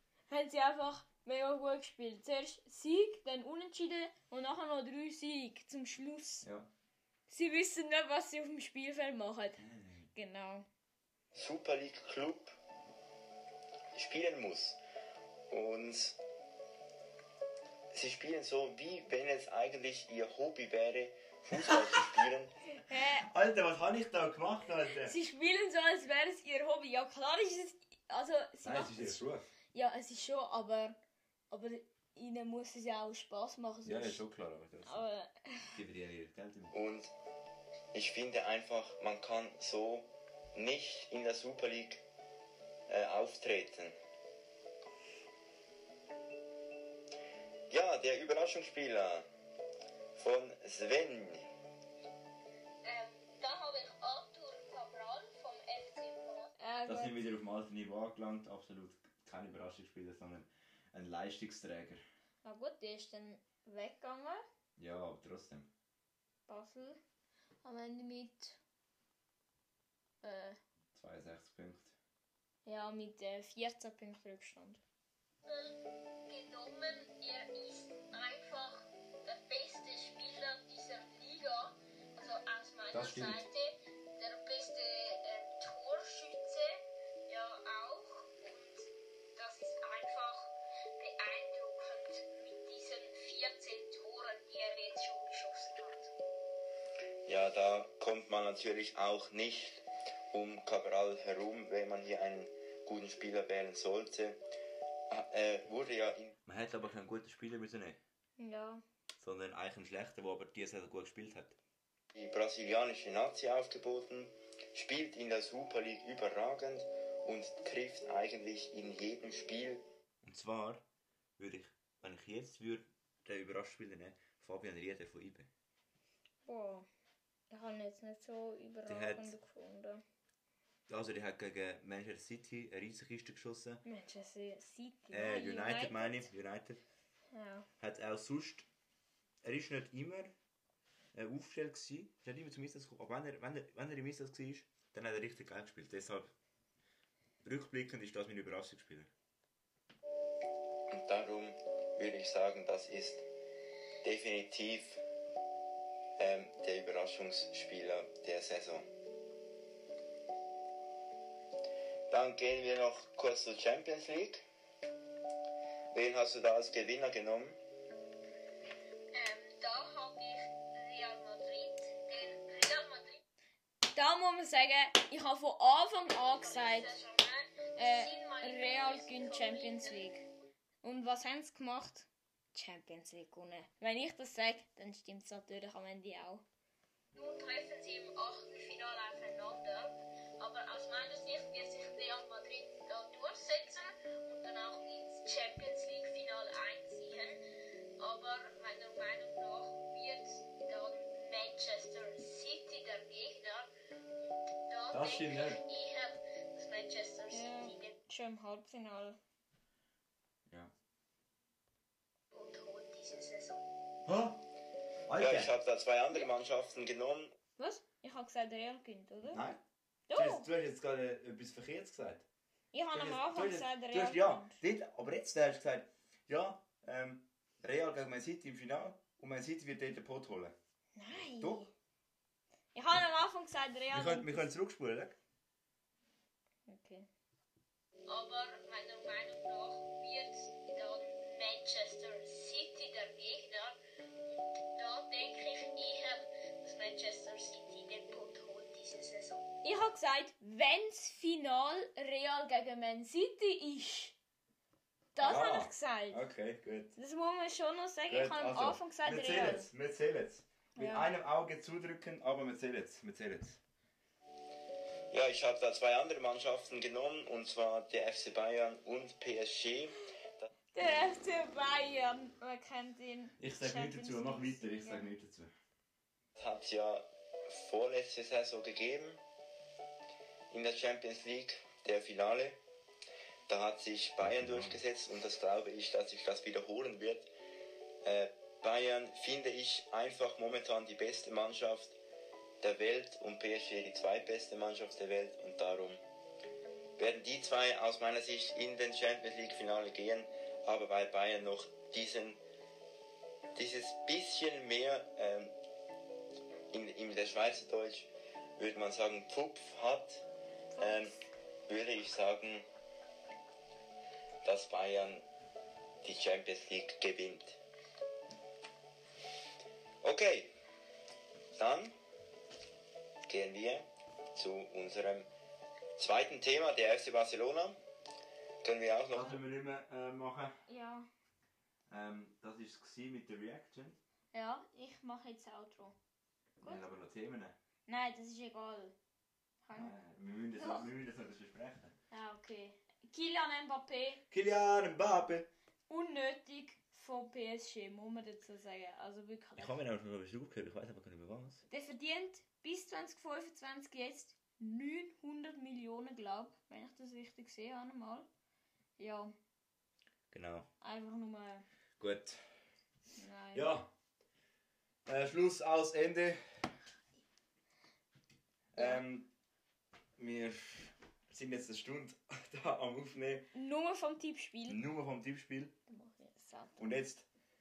haben sie einfach mega gut gespielt. Zuerst Sieg, dann Unentschieden und nachher noch drei Sieg zum Schluss. Ja. Sie wissen nicht, was sie auf dem Spielfeld machen. Genau. Super League Club spielen muss. Und sie spielen so, wie wenn es eigentlich ihr Hobby wäre, Fußball zu spielen. Hä? Alter, was habe ich da gemacht, Alter? Sie spielen so, als wäre es ihr Hobby. Ja, klar ist es. Also, sie Nein, es ist ihr Beruf. Ja, es ist schon, aber. Aber ihnen muss es ja auch Spaß machen. Ja, ist schon klar, aber das Aber, die verdienen ihr Geld. Und ich finde einfach, man kann so nicht in der Super League äh, auftreten. Ja, der Überraschungsspieler von Sven. Ähm, da habe ich Arthur Cabral vom FC Das sind wir wieder auf dem alten Niveau angelangt. Absolut kein Überraschungsspieler, sondern ein Leistungsträger. Na gut, der ist dann weggegangen. Ja, aber trotzdem. Basel. Am Ende mit. Äh, 62 Punkte. ja, mit äh, 14 Punkten Rückstand. Genommen. Er ist einfach der beste Spieler dieser Liga. Also aus meiner Das stimmt. Seite. Der beste äh, Torschütze. Ja, auch. Und das ist einfach beeindruckend mit diesen 14 Toren, die er jetzt schon geschossen hat. Ja, da kommt man natürlich auch nicht um Cabral herum, wenn man hier einen guten Spieler wählen sollte. Er wurde ja in Man hätte aber keinen guten Spieler müssen nehmen, Ja. sondern eigentlich einen schlechten, der aber die Saison gut gespielt hat. die brasilianische Nazi aufgeboten, spielt in der Super League überragend und trifft eigentlich in jedem Spiel. Und zwar würde ich, wenn ich jetzt würde, den Überraschungsspieler nehmen, Fabian Rieder von IBE. Boah. Ich habe ihn jetzt nicht so überragend gefunden. Also, der hat gegen Manchester City eine Riesenkiste geschossen. Manchester City. Äh, Nein, United, meine ich, United. Ja. Hat auch sonst, er ist nicht immer äh, aufgestellt gewesen, ist nicht immer zum Einsatz gekommen, aber wenn er, wenn er, wenn er im Einsatz war, dann hat er richtig geil gespielt. Deshalb, rückblickend ist das mein Überraschungsspieler. Und darum würde ich sagen, das ist definitiv ähm, der Überraschungsspieler der Saison. Dann gehen wir noch kurz zur Champions League. Wen hast du da als Gewinner genommen? Ähm, da habe ich Real Madrid. Den Real Madrid. Da muss man sagen, ich habe von Anfang an gesagt, äh, Real gewinnt Champions. League. Und was haben sie gemacht? Champions League gewonnen. Wenn ich das sage, dann stimmt es natürlich am Ende auch. Nun treffen sie im Achtelfinale aufeinander. Aber aus meiner Sicht wird sich Real Madrid da durchsetzen und dann auch ins Champions League Finale einziehen. Aber meiner Meinung nach wird dann Manchester City der Gegner. Und da Das denke ich eher, dass Manchester Ja. City gewinnt Schon im Halbfinale. Ja. und holt diese Saison. Ha? Ja, ich habe da zwei andere Mannschaften genommen. Was? Ich habe gesagt, Real gewinnt, oder? Nein. Du! Du hast, du hast jetzt gerade etwas Verkehrtes gesagt. Ich habe am Anfang gesagt, du Real hast, ja, dort, aber jetzt hast du gesagt, ja, ähm, Real gegen Man City im Finale und Man City wird dort den Pot holen. Nein! Doch. Ich habe am Anfang gesagt, Real Wir können, wir können zurückspulen. Okay. aber meiner Meinung nach wird dann Manchester City der Gegner. Und da denke ich eher, dass Manchester City den diese Saison. Ich habe gesagt, wenn das Final Real gegen Man City ist. Das Ah. habe ich gesagt. Okay, gut. Das muss man schon noch sagen. Gut, ich habe am also, Anfang gesagt, wir zählen Real. es, wir zählen es. Mit Ja. einem Auge zudrücken, aber wir zählen es, wir zählen es. Ja, ich habe da zwei andere Mannschaften genommen, und zwar der FC Bayern und PSG. Der FC Bayern, man kennt ihn. Ich sage nichts dazu, mach weiter, ich sage nichts dazu. Hat ja vorletzte Saison gegeben in der Champions League, der Finale. Da hat sich Bayern durchgesetzt und das glaube ich, dass sich das wiederholen wird. Äh, Bayern finde ich einfach momentan die beste Mannschaft der Welt und PSG die zweitbeste Mannschaft der Welt und darum werden die zwei aus meiner Sicht in den Champions League Finale gehen, aber weil Bayern noch diesen dieses bisschen mehr ähm, in, in der Schweizerdeutsch würde man sagen Pupf hat, ähm, würde ich sagen, dass Bayern die Champions League gewinnt. Okay, dann gehen wir zu unserem zweiten Thema, der FC Barcelona. Können wir auch noch Das müssen wir nicht mehr äh, machen. Ja. Ähm, das war es mit der Reaction. Ja, ich mache jetzt Outro. Wir haben aber noch Themen. Nein, das ist egal. Kann... Äh, wir, müssen das, wir müssen das noch besprechen. Ja, okay. Kylian Mbappé, Kylian Mbappe! unnötig von PSG, muss man dazu sagen. Also wirklich. Ich habe mir noch mal zugehört, ich weiß aber gar nicht mehr was. Der verdient bis 2025 jetzt 900 Millionen, glaube ich, wenn ich das richtig sehe, einmal. Ja, Genau. einfach nur mal. Gut. Nein. Ja. Äh, Schluss aus Ende. Ähm, wir sind jetzt eine Stunde da am Aufnehmen. Nur vom Tippspiel. Nur vom Tippspiel. Dann mache ich jetzt Outro. Und jetzt,